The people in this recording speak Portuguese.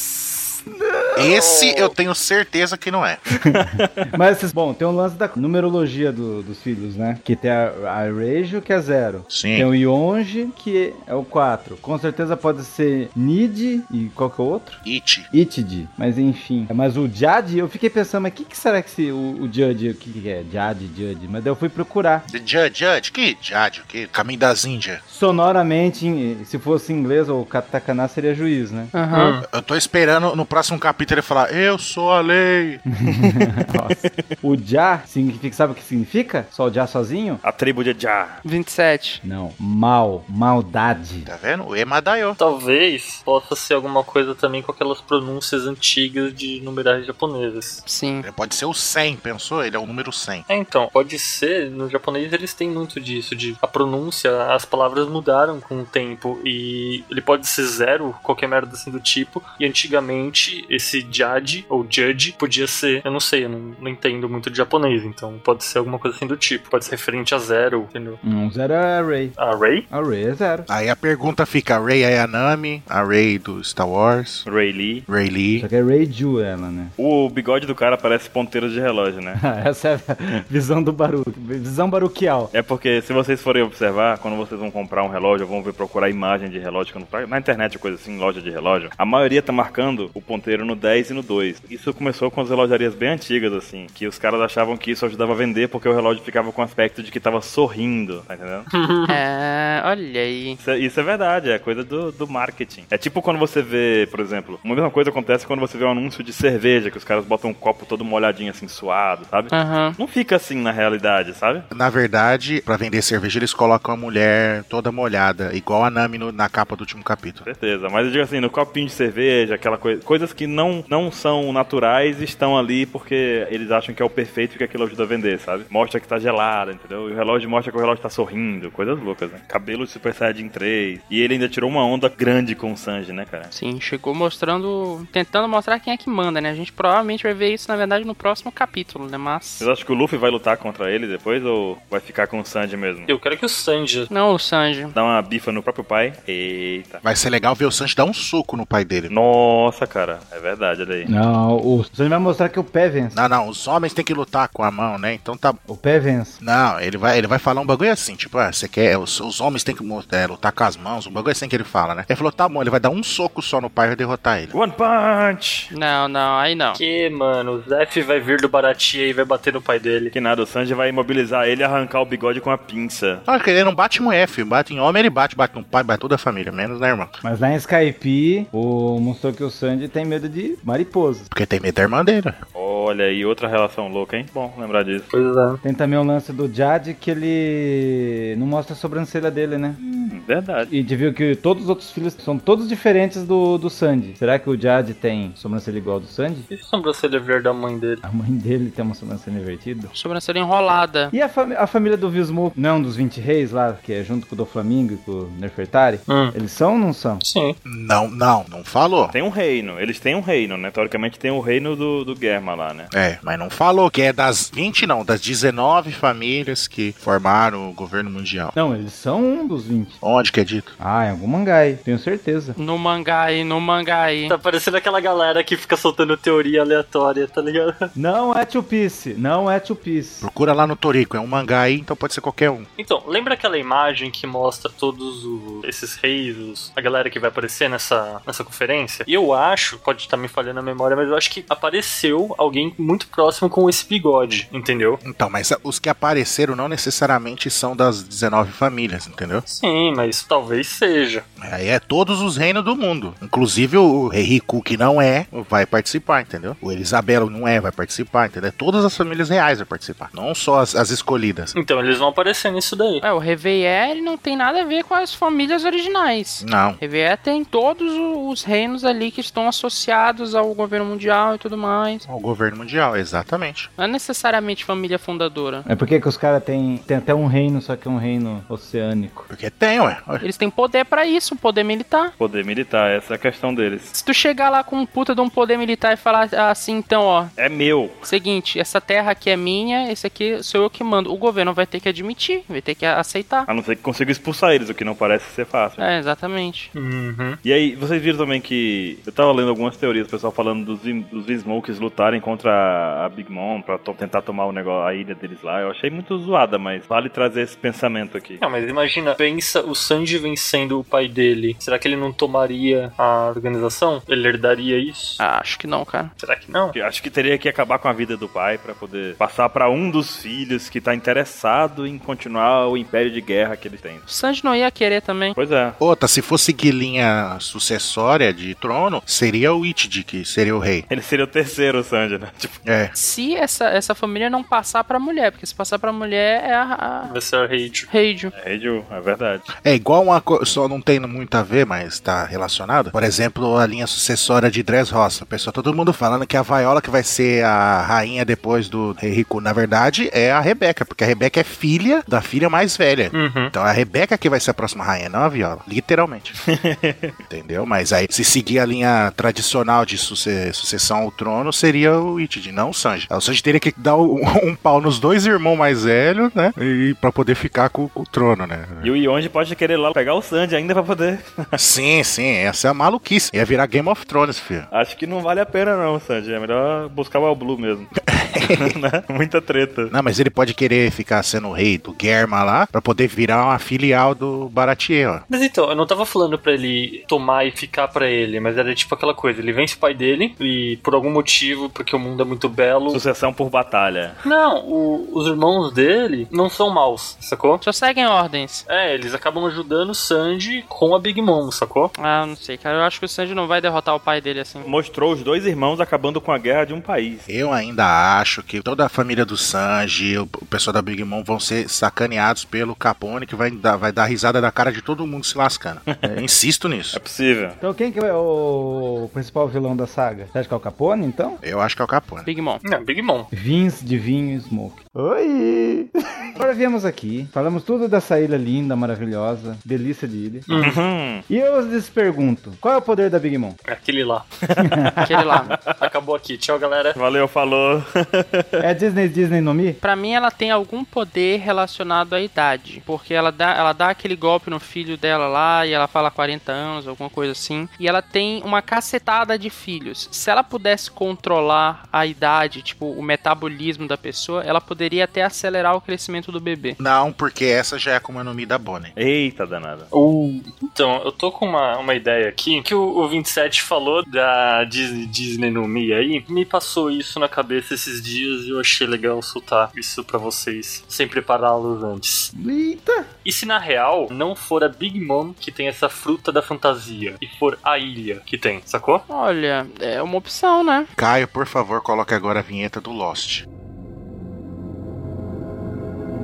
Esse eu tenho certeza que não é. Mas, vocês- bom, tem um lance da numerologia do- dos filhos, né? Que tem a, a Reijo, que é zero. Tem Sim. o Yonji, que é o 4. Com certeza pode ser Nid e qual que é o outro? It. Itid. Mas enfim. Mas o Jade, eu fiquei pensando, mas o que, que será que se o, o Jade, o que, que é? Jade, Jade. Mas daí eu fui procurar. The Judge, Judge, que Judge, que caminho das Índias. Sonoramente, em- se fosse em inglês, o katakana seria juiz, né? Aham. Eu tô esperando no próximo capítulo ele falar, eu sou a lei. Hum. Nossa. o Já significa, sabe o que significa? Só o Já sozinho? A tribo de Jah. 27. Não. Mal. Maldade. Tá vendo? O Ema Dayo. Talvez possa ser alguma coisa também com aquelas pronúncias antigas de numerais japoneses. Sim. Ele Pode ser o 100, pensou? Ele é o número 100. É, então, pode ser, no japonês eles têm muito disso, de a pronúncia, as palavras mudaram com o tempo, e ele pode ser zero, qualquer merda assim do tipo, e antigamente esse judge, ou judge, podia ser, eu não sei, eu não, não entendo muito de japonês, então pode ser alguma coisa assim do tipo, pode ser referente a zero, entendeu? Hum, zero é Ray. A Ray? A Ray é zero. Aí a pergunta fica, a Rey é a Nami, a Rey do Star Wars, Ray Lee. Rey Lee. Só que é Ray Ju ela, né? O bigode do cara parece ponteiro de relógio, né? Essa é a visão do Baruque. Visão baruquial. É porque se vocês forem observar, quando vocês vão comprar um relógio, ou vão ver procurar imagem de relógio quando tá na internet, ou coisa assim, loja de relógio, a maioria tá marcando o ponteiro no 10 e no 2. Isso começou com as relojarias bem antigas, assim, que os caras achavam que isso ajudava a vender porque o relógio ficava com o aspecto de que tava sorrindo, tá entendendo? É, olha aí. Isso, é- isso é verdade, é coisa do, do marketing. É tipo quando você vê, por exemplo, uma mesma coisa acontece quando você vê um anúncio de cerveja, que os caras botam um copo todo molhadinho, assim, suado, sabe? Aham. Não fica assim na realidade, sabe? Na verdade, pra vender cerveja, eles colocam a mulher toda molhada, igual a Nami no- na capa do último capítulo. Certeza, mas eu digo assim, no copinho de cerveja, aquela coisa, coisas que não, não são naturais estão ali porque eles acham que é o perfeito e que aquilo ajuda a vender, sabe? Mostra que tá gelada, entendeu? E o relógio mostra que o relógio tá sorrindo, coisas loucas, né? Cabelo de Super Saiyajin 3. E ele ainda tirou uma onda grande com o Sanji, né, cara? Sim, chegou mostrando. Tentando mostrar quem é que manda, né? A gente provavelmente vai ver isso, na verdade, no próximo capítulo, né? Mas. Vocês acham que o Luffy vai lutar contra ele depois ou vai ficar com o Sanji mesmo? Eu quero que o Sanji. Não, o Sanji. Dá uma bifa no próprio pai? Eita. Vai ser legal ver o Sanji dar um soco no pai dele. Nossa, cara, é verdade, olha aí. Não, o Sanji vai mostrar que o pé vence. Não, não, os homens têm que lutar com a mão, né? Então tá. O pé vence. Não, ele vai, ele vai falar um bagulho assim, tipo, ah, você quer. Os, os homens têm que mo- é, lutar com as mãos, um bagulho assim que ele fala, né? Ele falou, tá bom, ele vai dar um soco só no pai e vai derrotar ele. One Punch! Não, não, aí não. Que, mano, o Zef vai vir do Baratia e vai bater no pai dele. Que nada, o Sanji vai imobilizar ele e arrancar o bigode com a pinça. Não, porque ele não bate no F, bate em homem, ele bate, bate no pai, bate toda a família, menos na irmã. Mas lá em Skype, o mostrou que o Sanji tem medo de mariposas. Porque tem medo da irmã dele. Olha aí, outra relação louca, hein? Bom lembrar disso. Pois é. Tem também o lance do Jade que ele não mostra a sobrancelha dele, né? Hum, verdade. E de viu que todos os outros filhos são todos diferentes do, do Sanji. Será que o Jade tem sobrancelha igual ao do Sanji? E se a sobrancelha verde da mãe dele? A mãe dele tem uma sobrancelha invertida? Sobrancelha enrolada. E a, fami- a família do Vismu, não dos 20 reis lá, que é junto com o do Flamingo e com o Nefertari? Hum. Eles são ou não são? Sim. Não, não, não falou. Tem um reino, eles têm um reino, né? Teoricamente tem o reino do, do Germa lá, né? É, mas não falou que é das 20, não, das 19 famílias que formaram o governo mundial. Não, eles são um dos 20. Bom, Aonde que é dito? Ah, é algum mangá aí, tenho certeza. No mangá aí, no mangá aí. Tá parecendo aquela galera que fica soltando teoria aleatória, tá ligado? Não é Two Piece, não é Two Piece. Procura lá no Torico, é um mangá aí, então pode ser qualquer um. Então, lembra aquela imagem que mostra todos o- esses reis, os- a galera que vai aparecer nessa, nessa conferência? E eu acho, pode estar me falhando a memória, mas eu acho que apareceu alguém muito próximo com esse bigode, entendeu? Então, mas ah, os que apareceram não necessariamente são das 19 famílias, entendeu? Sim, mas talvez seja. Aí é todos os reinos do mundo. Inclusive o rei Riku, que não é, vai participar, entendeu? O Elisabelo não é, vai participar, entendeu? Todas as famílias reais vão participar, não só as, as escolhidas. Então, eles vão aparecer nisso daí. É, o Reveillé ele não tem nada a ver com as famílias originais. Não. Reveillé tem todos o- os reinos ali que estão associados ao governo mundial e tudo mais. É O governo mundial, exatamente. Não é necessariamente família fundadora. É porque que os caras têm tem até um reino, só que é um reino oceânico. Porque tem, ué. Olha, Eles têm poder pra isso, poder militar. Poder militar, essa é a questão deles. Se tu chegar lá com um puta de um poder militar e falar assim, então, ó, É meu. seguinte, essa terra aqui é minha, esse aqui sou eu que mando. O governo vai ter que admitir, vai ter que a- aceitar. A não ser que consiga expulsar eles, o que não parece ser fácil. né? É, exatamente. Uhum. E aí, vocês viram também que. Eu tava lendo algumas teorias, o pessoal falando dos, In- dos Smokes lutarem contra a Big Mom pra to- tentar tomar o negócio, a ilha deles lá. Eu achei muito zoada, mas vale trazer esse pensamento aqui. Não, mas imagina, pensa o Sanji vencendo o pai dele. Será que ele não tomaria a organização? Ele herdaria isso? Ah, acho que não, cara. Será que não? Eu acho que teria que acabar com a vida do pai pra poder passar pra um dos filhos que tá interessado em continuar o império de guerra que ele tem. O Sanji não ia querer também. Pois é. Outra, se fosse guilinha sucessória de trono, seria o Itid, que seria o rei. Ele seria o terceiro, Sanji, né? Tipo, É. Se essa, essa família não passar pra mulher, porque se passar pra mulher é a. a... Vai ser a Rage. Reijo. é, Edu, é verdade. É igual uma coisa, só não tem muito a ver, mas tá relacionado. Por exemplo, a linha sucessória de Dress Roça. Pessoal, todo mundo falando que a Viola que vai ser a rainha depois do Rei Rico, na verdade, é a Rebeca, porque a Rebeca é filha da filha mais velha. Uhum. Então é a Rebeca que vai ser a próxima rainha, não a Viola. Literalmente. Entendeu? Mas aí, se seguir a linha tradicional de suce- sucessão ao trono, seria o Itid, não o Sanji. Aí O Sanji teria que dar um, um pau nos dois irmãos mais velhos, né? E pra poder ficar com, com o trono, né? E o Yonji pode querer lá pegar o Sanji ainda pra poder. Sim, sim, essa é a maluquice. Ia virar Game of Thrones, filho. Acho que não vale a pena, não, Sanji. É melhor buscar o Blue mesmo. Né? Muita treta. Não, mas ele pode querer ficar sendo o rei do Germa lá, pra poder virar uma filial do Baratier, ó. Mas então, eu não tava falando pra ele tomar e ficar pra ele, mas era tipo aquela coisa, ele vence o pai dele e por algum motivo, porque o mundo é muito belo. Sucessão por batalha. Não, o- os irmãos dele não são maus, sacou? Só seguem ordens. É, eles acabam ajudando o Sanji com a Big Mom, sacou? Ah, não sei, cara. Eu acho que o Sanji não vai derrotar o pai dele assim. Mostrou os dois irmãos acabando com a guerra de um país. Eu ainda acho que toda a família do Sanji, o o pessoal da Big Mom vão ser sacaneados pelo Capone, que vai dar, vai dar risada da cara de todo mundo se lascando. Eu insisto É nisso. possível. Então quem que é o principal vilão da saga? Você acha que é o Capone, então? Eu acho que é o Capone. Big Mom. Não, Big Mom. Vins de vinho e smoke. Oi! Agora viemos aqui, falamos tudo dessa ilha linda, maravilhosa, delícia de ilha. Uhum. E eu lhes pergunto, qual é o poder da Big Mom? É aquele lá. Aquele lá. Acabou aqui. Tchau, galera. Valeu, falou. É Disney Disney no Mi? Pra mim, ela tem algum poder relacionado à idade. Porque ela dá, ela dá aquele golpe no filho dela lá e ela fala 40 anos, alguma coisa assim. E ela tem uma cacetada de filhos. Se ela pudesse controlar a idade, tipo, o metabolismo da pessoa, ela poderia até acelerar o crescimento do bebê. Não, porque essa já é como é nome da Bonnie. Eita danada. Então, eu tô com uma, uma ideia aqui que o, o 27 falou da Disney, Disney no Mi aí. Me passou isso na cabeça esses dias e eu achei legal soltar isso pra vocês sem prepará-los antes. Eita! E se na real não for a Big Mom que tem essa fruta da fantasia e for a ilha que tem, sacou? Olha, é uma opção, né? Caio, por favor, coloque agora a vinheta do Lost.